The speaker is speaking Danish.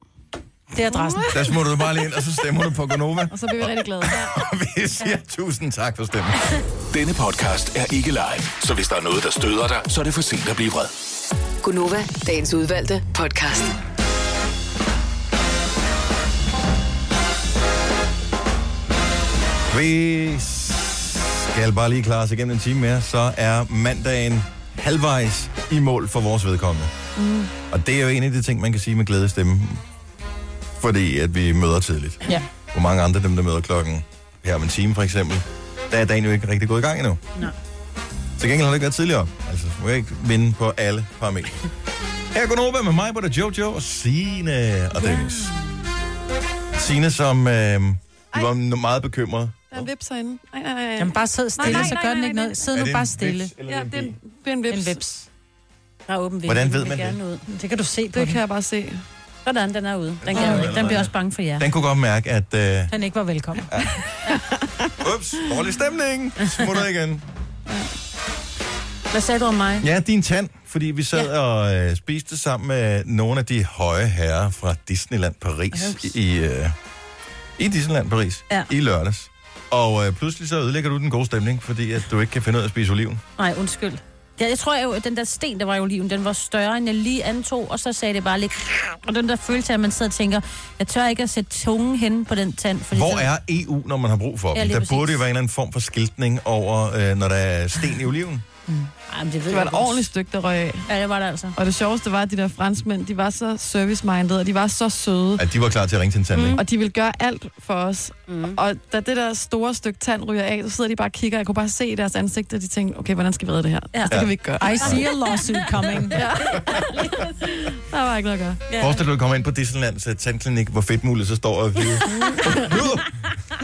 Det er adressen. Der smutter du bare lige ind, og så stemmer du på Gonova. Og så bliver vi rigtig glade. Og vi siger tusind tak for stemmen. Denne podcast er ikke live, så hvis der er noget, der støder dig, så er det for sent at blive vred. Gunova, dagens udvalgte podcast. Vi skal bare lige klare os igennem en time mere, så er mandagen halvvejs i mål for vores vedkommende. Mm. Og det er jo en af de ting, man kan sige med glæde i stemmen. Fordi at vi møder tidligt. Ja. hvor mange andre dem, der møder klokken her om en time for eksempel, der er dagen jo ikke rigtig gået i gang endnu. Nej. Til gengæld har det ikke været tidligere. Altså, må jeg ikke vinde på alle parametre. Her er Gunova med mig, hvor der Jojo og Sine og Dennis. Sine, som øh, du var n- meget bekymret. Der er en vips herinde. Ej, nej, nej. Jamen bare sid stille, Nej, nej, så gør nej, den nej, ikke nej. noget. Sid Er nu det en bare vips stille. eller Ja, en det er, bi? det er en vips. En vips. Der er åben vind. Hvordan ved Den man vil det? gerne Ud. Det kan du se på Det den. kan jeg bare se. Sådan, den er ude. Den, kan ud. den bliver også bange for jer. Den kunne godt mærke, at... Øh, Den ikke var velkommen. ups, dårlig stemning. Smutter igen. Hvad sagde du om mig? Ja, din tand. fordi vi sad ja. og øh, spiste sammen med nogle af de høje herrer fra Disneyland Paris Ups. i, øh, i Disneyland Paris Ja. i lørdags. Og øh, pludselig så ødelægger du den gode stemning, fordi at du ikke kan finde ud af at spise oliven. Nej, undskyld. Jeg, jeg tror jo, at den der sten, der var i oliven, den var større, end jeg lige antog, og så sagde det bare lidt... Og den der følelse af, at man sidder og tænker, jeg tør ikke at sætte tungen hen på den tand. Fordi Hvor så- er EU, når man har brug for Ligesom- Ja, dem? lige Der præcis. burde jo være en eller anden form for skiltning over, øh, når der er sten i oliven. Ej, men det, ved Det var jeg et godt. ordentligt stykke, der røg af. Ja, det var det altså. Og det sjoveste var, at de der franskmænd, de var så service-minded, og de var så søde. At de var klar til at ringe til en tandlæge. Mm. Og de ville gøre alt for os. Mm. Og da det der store stykke tand ryger af, så sidder de bare og kigger. Jeg kunne bare se i deres ansigter, og de tænkte, okay, hvordan skal vi redde det her? Ja. Altså, det kan vi ikke gøre. Ej, I see a lawsuit coming. ja. der var ikke noget at gøre. Ja. Forestil dig, at du kommer ind på Disneylands uh, tandklinik, hvor fedt muligt så står og hiver.